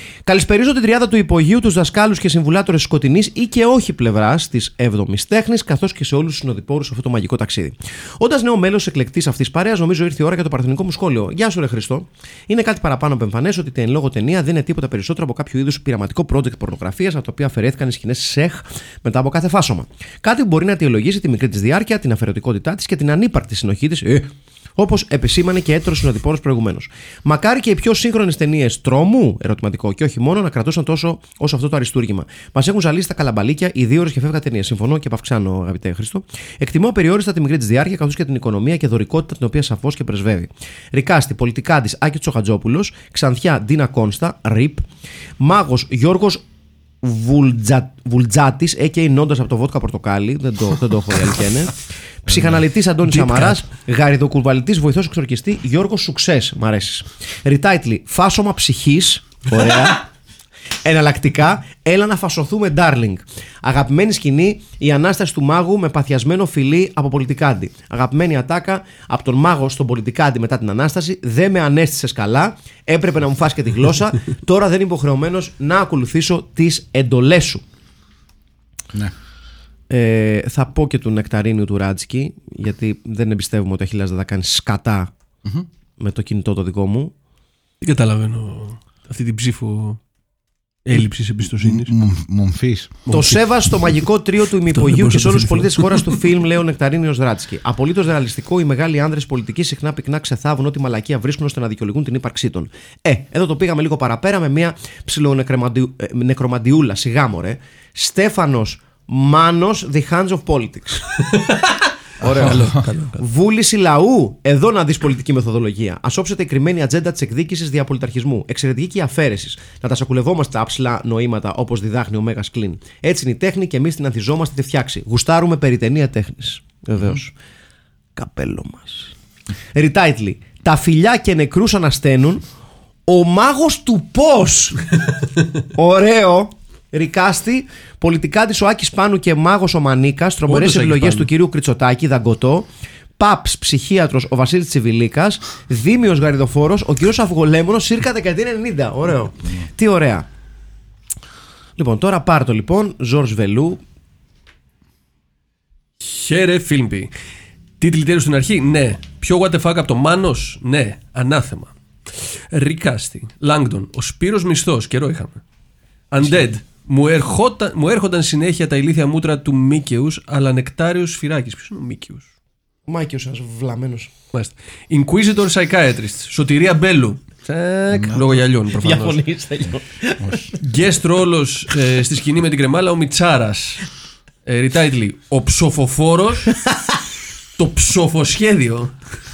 Καλησπερίζω την τριάδα του υπογείου, του δασκάλου και συμβουλάτορε σκοτεινή ή και όχι πλευρά τη 7η τέχνη, καθώ και σε όλου του συνοδοιπόρου σε αυτό το μαγικό ταξίδι. Όντα νέο μέλο εκλεκτή αυτή παρέα, νομίζω ήρθε η ώρα για το παρθενικό μου σχόλιο. Γεια σου, Ρε Χριστό. Είναι κάτι παραπάνω από εμφανέ ότι η εν λόγω ταινία δεν είναι τίποτα περισσότερο από κάποιο είδου πειραματικό project πορνογραφία από το οποίο αφαιρέθηκαν οι σκηνέ σεχ μετά από κάθε φάσομα. Κάτι που μπορεί να αιτιολογήσει τη μικρή τη διάρκεια, την αφαιρετικότητά τη και την ανύπαρκτη συνοχή τη. Ε, Όπω επισήμανε και έτερο συνοδοιπόρο προηγουμένω. Μακάρι και οι πιο σύγχρονε ταινίε τρόμου, ερωτηματικό και όχι μόνο, να κρατούσαν τόσο όσο αυτό το αριστούργημα. Μα έχουν ζαλίσει τα καλαμπαλίκια, οι δύο ώρε και φεύγα ταινίε. Συμφωνώ και παυξάνω, αγαπητέ Χρήστο. Εκτιμώ απεριόριστα τη μικρή τη διάρκεια καθώ και την οικονομία και δωρικότητα την οποία σαφώ και πρεσβεύει. Ρικάστη, πολιτικά τη Άκη Τσοχατζόπουλο, Ξανθιά Ντίνα Κόνστα, Ριπ, Μάγο Γιώργο Βουλτζα, Βουλτζάτη, a.k.a. νόντα από το βότκα πορτοκάλι. Δεν το, δεν το έχω, η αλήθεια είναι. Ψυχαναλυτή Αντώνη Σαμαρά. Γαριδοκουρβαλητή βοηθό εξορκιστή Γιώργο Σουξέ. Μ' αρέσει. Ριτάιτλι Φάσομα ψυχή. Ωραία. Εναλλακτικά, έλα να φασωθούμε, darling. Αγαπημένη σκηνή, η ανάσταση του μάγου με παθιασμένο φιλί από πολιτικάντη. Αγαπημένη ατάκα, από τον μάγο στον πολιτικάντη μετά την ανάσταση. Δεν με ανέστησε καλά, έπρεπε να μου φας και τη γλώσσα. Τώρα δεν είμαι υποχρεωμένο να ακολουθήσω τι εντολέ σου. Ναι. Ε, θα πω και του Νεκταρίνιου του Ράτσκι, γιατί δεν εμπιστεύομαι ότι ο Αχιλλάς δεν θα κάνει σκατά με το κινητό το δικό μου. Δεν καταλαβαίνω αυτή την ψήφο έλλειψη εμπιστοσύνη. Μομ- Μομφής. Το Σέβα στο μαγικό τρίο του δεν ημυπογείου μπορούσα και να σε όλου του θυμηθώ. πολίτε τη χώρα του φιλμ, λέει ο Νεκταρίνιο Ράτσκι. Απολύτω ρεαλιστικό, οι μεγάλοι άνδρε πολιτικοί συχνά πυκνά ξεθάβουν ό,τι μαλακία βρίσκουν ώστε να δικαιολογούν την ύπαρξή των. Ε, εδώ το πήγαμε λίγο παραπέρα με μια ψιλονεκρομαντιούλα, σιγά μωρέ. Στέφανο Μάνο, The Hands of Politics. Ωραίο. Βούληση λαού. Εδώ να δει πολιτική μεθοδολογία. Α όψετε η κρυμμένη ατζέντα τη εκδίκηση διαπολιταρχισμού. Εξαιρετική και η αφαίρεση. Να τα σακουλευόμαστε τα άψηλα νοήματα όπω διδάχνει ο Μέγα Κλίν. Έτσι είναι η τέχνη και εμεί την ανθιζόμαστε τη φτιάξει. Γουστάρουμε περί ταινία τέχνη. Βεβαίω. Καπέλο μα. Ριτάιτλι. Τα φιλιά και νεκρού ανασταίνουν. Ο μάγο του πώ. Ωραίο. Ρικάστη, πολιτικά τη ο Άκη Πάνου και μάγο ο Μανίκα, τρομερέ Όντως, Άκης επιλογέ Πάνου. του κυρίου Κριτσοτάκη, δαγκωτό. Παπ, ψυχίατρο, ο Βασίλη Τσιβιλίκα. Δήμιο Γαριδοφόρο, ο κύριο Αυγολέμονο, σύρκα δεκαετία 90. Ωραίο. Τι ωραία. Λοιπόν, τώρα πάρ το λοιπόν. Ζορζ Βελού. Χαίρε, Φίλμπι. Τίτλοι τέλου στην αρχή, ναι. Πιο what the fuck από το Μάνο, ναι. Ανάθεμα. Ρικάστη. Λάγκτον. Ο Σπύρο Μισθό. Καιρό είχαμε. Undead. Μου, ερχόταν, μου έρχονταν συνέχεια τα ηλίθια μούτρα του Μίκαιου, αλλά νεκτάριο Φυράκη. Ποιο είναι ο Μίκαιου. Μάκιο σα, βλαμμένο. Μάλιστα. Inquisitor Psychiatrist. Σωτηρία Μπέλου. Τσακ. Λόγω γυαλιών προφανώ. Guest ρόλο ε, στη σκηνή με την κρεμάλα ο Μιτσάρα. Ε, ριτάιτλι. Ο ψοφοφόρο. το ψοφοσχέδιο.